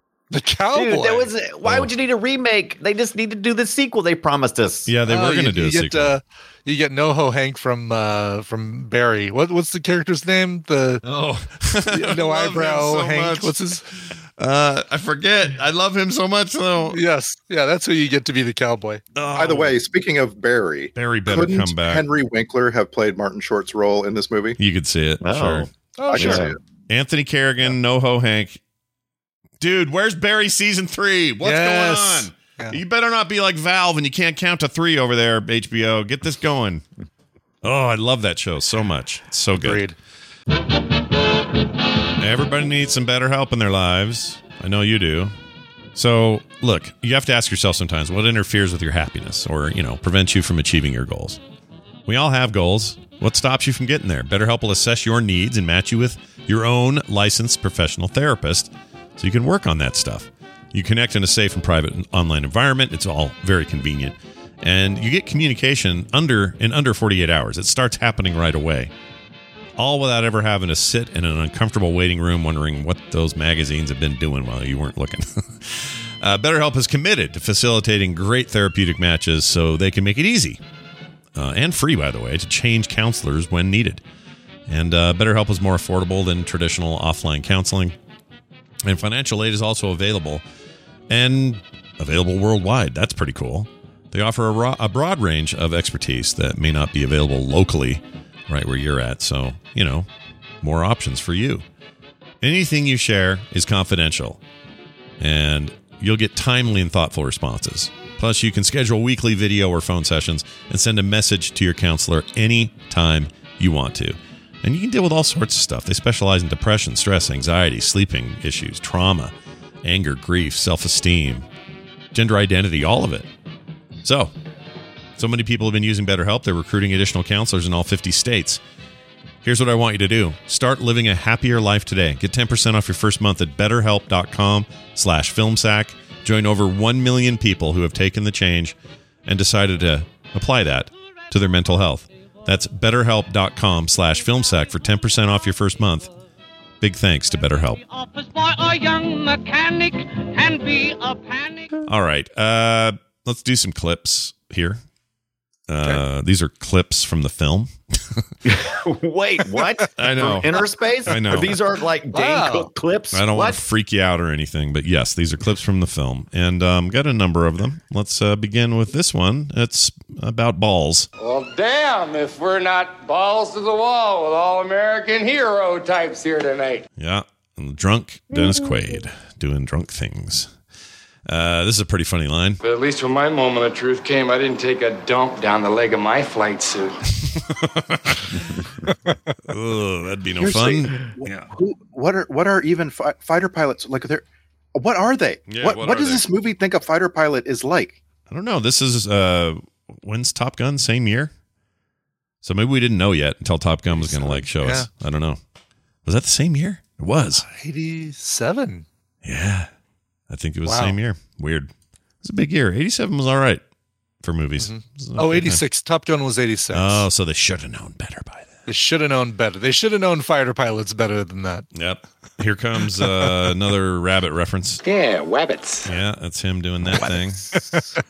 The cowboy. Dude, that was why Oh. would you need a remake? They just need to do the sequel they promised us. Yeah, they Oh, were going to you- do a you get, sequel. Uh, you get NoHo Hank from uh, from Barry. What what's the character's name? The oh, no eyebrow Hank. What's his? Uh, I forget. I love him so much though. Oh, Yes, yeah, that's who you get to be the cowboy. By the way, speaking of Barry, Barry better couldn't come back. Henry Winkler have played Martin Short's role in this movie? you could see it. Oh. Sure. Oh, I can sure. see it. Anthony Kerrigan, No Ho Hank. Dude, where's Barry season three? What's Yes. going on? You better not be like Valve and you can't count to three over there, HBO. Get this going. Oh, I love that show so much. It's so good. Agreed. Everybody needs some better help in their lives. I know you do. So, look, you have to ask yourself sometimes what interferes with your happiness or, you know, prevents you from achieving your goals. We all have goals. What stops you from getting there? BetterHelp will assess your needs and match you with your own licensed professional therapist so you can work on that stuff. You connect in a safe and private online environment. It's all very convenient. And you get communication under in under 48 hours. It starts happening right away. All without ever having to sit in an uncomfortable waiting room wondering what those magazines have been doing while you weren't looking. uh, BetterHelp is committed to facilitating great therapeutic matches so they can make it easy uh, and free, by the way, to change counselors when needed. And uh, BetterHelp is more affordable than traditional offline counseling. And financial aid is also available and available worldwide. That's pretty cool. They offer a, ro- a broad range of expertise that may not be available locally, right where you're at. So, you know, more options for you. Anything you share is confidential, and you'll get timely and thoughtful responses. Plus, you can schedule weekly video or phone sessions and send a message to your counselor anytime you want to. And you can deal with all sorts of stuff. They specialize in depression, stress, anxiety, sleeping issues, trauma, anger, grief, self esteem, gender identity, all of it. So, so many people have been using BetterHelp. They're recruiting additional counselors in all 50 states. Here's what I want you to do. Start living a happier life today. Get 10% off your first month at betterhelp.com slash filmsack. Join over 1 million people who have taken the change and decided to apply that to their mental health. That's betterhelp.com slash filmsack for 10% off your first month. Big thanks to BetterHelp. office boy or young mechanic can be a panic. All right. Uh, let's do some clips here. Uh, These are clips from the film. Wait, what? I know. From Inner space? I know. These aren't like Dane Wow. Cook clips. I don't what? want to freak you out or anything, but yes, these are clips from the film, and um, got a number of them. Let's uh, begin with this one. It's about balls. Well, damn, if we're not balls to the wall with all American hero types here tonight. Yeah, and drunk Dennis Quaid doing drunk things. Uh, this is a pretty funny line. But at least when my moment of truth came, I didn't take a dump down the leg of my flight suit. Ugh, that'd be no You're fun. saying- Who, what are what are even fi- fighter pilots like? They're what are they? Yeah, what what what, are does they? this movie think a fighter pilot is like? I don't know. This is uh, when's Top Gun? Same year. So maybe we didn't know yet until Top Gun was going to like show us. I don't know. Was that the same year? It was. 87. Yeah. I think it was Wow. the same year. Weird. It was a big year. 87 was all right for movies. It was a Oh, good 86. Top Gun was 86. time. Oh, so they should have known better by then. They should have known better. They should have known fighter pilots better than that. Yep. Here comes uh, another rabbit reference. Yeah, wabbits. Yeah, that's him doing that thing.